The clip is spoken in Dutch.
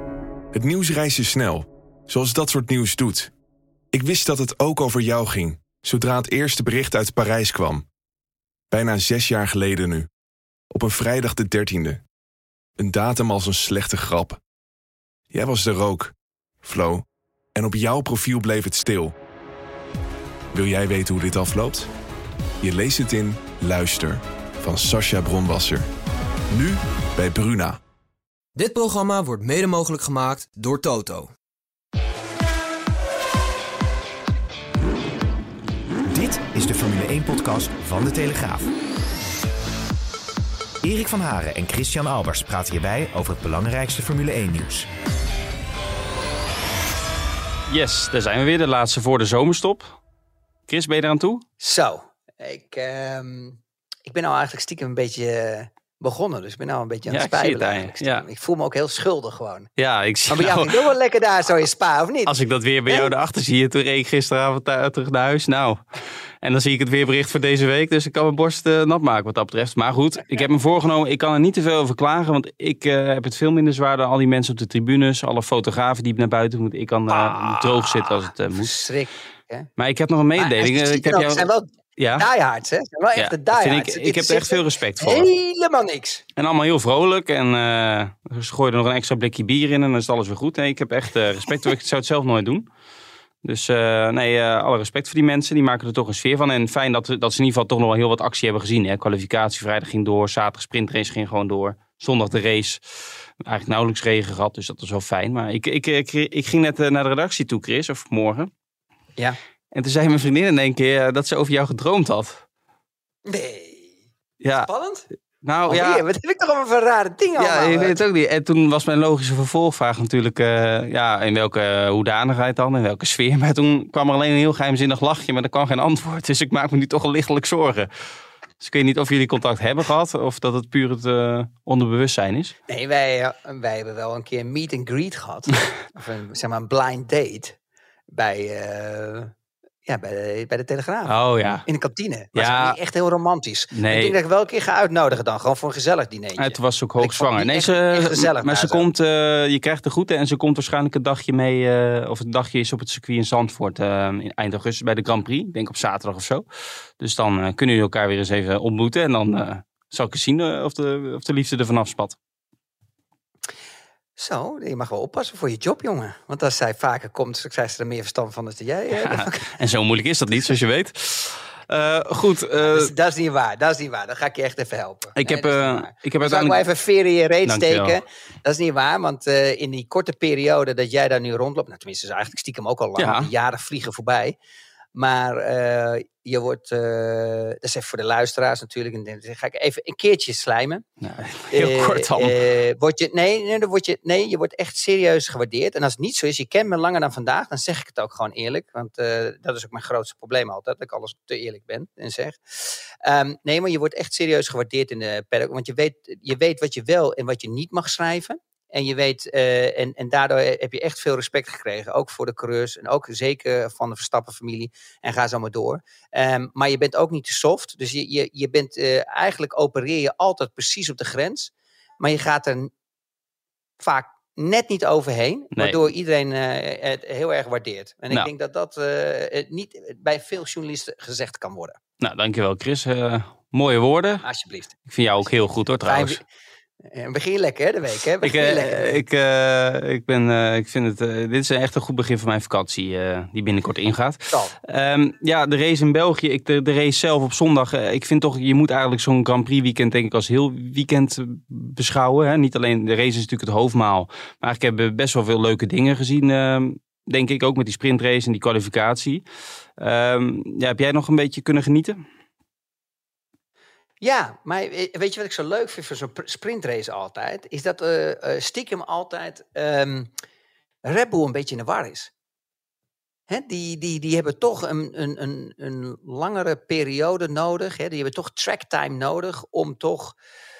Het nieuws reist je snel, zoals dat soort nieuws doet. Ik wist dat het ook over jou ging, zodra het eerste bericht uit Parijs kwam. Bijna zes jaar geleden nu. Op een vrijdag de dertiende. Een datum als een slechte grap. Jij was er ook, Flo. En op jouw profiel bleef het stil. Wil jij weten hoe dit afloopt? Je leest het in Luister van Sascha Bronwasser. Nu bij Bruna. Dit programma wordt mede mogelijk gemaakt door Toto. Dit is de Formule 1-podcast van De Telegraaf. Erik van Haren en Christian Albers praten hierbij over het belangrijkste Formule 1-nieuws. Yes, daar zijn we weer. De laatste voor de zomerstop. Chris, ben je eraan toe? Zo, ik, ehm, ik ben nou eigenlijk stiekem een beetje eh, begonnen. Dus ik ben nou een beetje aan Ja, het ik zie het spijbelen. eigenlijk. Ja. Ik voel me ook heel schuldig gewoon. Ja, ik zie Maar bij jou nou, ging wel lekker daar zo in Spa, of niet? Als ik dat weer bij jou erachter zie, toen reed ik gisteravond terug naar huis. Nou, en dan zie ik het weerbericht voor deze week. Dus ik kan mijn borst eh, nat maken wat dat betreft. Maar goed, ik heb me voorgenomen, ik kan er niet te veel over klagen. Want ik eh, heb het veel minder zwaar dan al die mensen op de tribunes. Alle fotografen die naar buiten moeten. Ik kan Ah, droog zitten als het moet. Hè? Maar ik heb nog een mededeling. ik heb jou... Zijn wel Ja, diehards, hè? Zijn wel ja, dat vind diehards. ik, ik heb er echt veel respect voor. Helemaal niks. En allemaal heel vrolijk. En eh ze gooien er nog een extra blikje bier in en dan is alles weer goed. Nee, ik heb echt eh, respect voor. Ik zou het zelf nooit doen. Dus eh, nee, alle respect voor die mensen. Die maken er toch een sfeer van. En fijn dat, dat ze in ieder geval toch nog wel heel wat actie hebben gezien. Hè. Kwalificatie vrijdag ging door. Zaterdag sprintrace ging gewoon door. Zondag de race. Eigenlijk nauwelijks regen gehad. Dus dat was wel fijn. Maar ik, ik, ik, ik ging net naar de redactie toe, Chris. Of morgen. Ja. En toen zei mijn vriendin in één keer eh, dat ze over jou gedroomd had. Nee. Ja, Spannend. nou Oh, ja. wat heb ik toch allemaal voor rare dingen Ja, allemaal? ik weet het ook niet. En toen was mijn logische vervolgvraag natuurlijk, eh, ja, in welke hoedanigheid dan, in welke sfeer. Maar toen kwam er alleen een heel geheimzinnig lachje, maar er kwam geen antwoord. Dus ik maak me nu toch een lichtelijk zorgen. Dus ik weet niet of jullie contact hebben gehad, of dat het puur het eh, onderbewustzijn is. Nee, wij, wij hebben wel een keer een meet and greet gehad. of een, zeg maar een blind date. Bij, eh, ja, bij, de, bij de Telegraaf. Oh ja. In de kantine. Was Ja. niet echt heel romantisch. Nee. Ik denk dat ik wel een keer ga uitnodigen dan. Gewoon voor een gezellig diner. Toen was ook hoogzwanger. het Nee, ze, echt- gezellig maar ze zo. komt, eh, je krijgt de groeten en ze komt waarschijnlijk een dagje mee, eh, of een dagje is op het circuit in Zandvoort eh, in eind augustus bij de Grand Prix. Ik denk op zaterdag of zo. Dus dan kunnen jullie elkaar weer eens even ontmoeten en dan zal ik eens zien of, de, of de liefde er vanaf spat. Zo, je mag wel oppassen voor je job, jongen. Want als zij vaker komt, krijgt ze er meer verstand van dan jij. Ja, en zo moeilijk is dat niet, zoals je weet. Eh, goed, eh, dat, is, dat is niet waar, dat is niet waar. Dan ga ik je echt even helpen. ik, Nee, heb, waar. ik heb Dan zou ik wel uiteindelijk... even veer in je reet steken. Dat is niet waar, want in die korte periode dat jij daar nu rondloopt, nou tenminste is eigenlijk stiekem ook al lang, Ja. de jaren vliegen voorbij. Maar eh, je wordt, eh, dat is even voor de luisteraars natuurlijk, en dan ga ik even een keertje slijmen. Heel Eh, kort dan. word je, nee, nee, dan word je, nee, je wordt echt serieus gewaardeerd. En als het niet zo is, je kent me langer dan vandaag, dan zeg ik het ook gewoon eerlijk. Want dat is ook mijn grootste probleem altijd, dat ik alles te eerlijk ben en zeg. Ehm, nee, maar je wordt echt serieus gewaardeerd in de paddock. Want je weet, je weet wat je wel en wat je niet mag schrijven. En je weet, eh, en, en daardoor heb je echt veel respect gekregen. Ook voor de coureurs en ook zeker van de Verstappen-familie. En ga zo maar door. Ehm, maar je bent ook niet te soft. Dus je, je, je bent eh, eigenlijk opereer je altijd precies op de grens. Maar je gaat er vaak net niet overheen. Nee. Waardoor iedereen eh, het heel erg waardeert. En ik Nou. denk dat dat niet bij veel journalisten gezegd kan worden. Nou, dankjewel Chris. Mooie woorden. Alsjeblieft. Ik vind jou ook heel goed hoor trouwens. Fijn, eh, begin lekker de week. Hè? Ik, Begin eh, lekker. ik, eh, ik, ben, ik vind het, dit is echt een goed begin van mijn vakantie die binnenkort ingaat. Ehm, ja, de race in België, ik, de, de race zelf op zondag. ik vind toch, je moet eigenlijk zo'n Grand Prix weekend denk ik als heel weekend beschouwen. Hè? Niet alleen, de race is natuurlijk het hoofdmaal. Maar ik heb best wel veel leuke dingen gezien, ehm, denk ik. Ook met die sprintrace en die kwalificatie. Ehm, ja, heb jij nog een beetje kunnen genieten? Ja, maar eh, weet je wat ik zo leuk vind voor zo'n pr- sprintrace altijd? Is dat eh, stiekem altijd ehm Red Bull een beetje in de war is. Hè, die, die, die hebben toch een, een, een, een langere periode nodig. Hè? Die hebben toch tracktime nodig om toch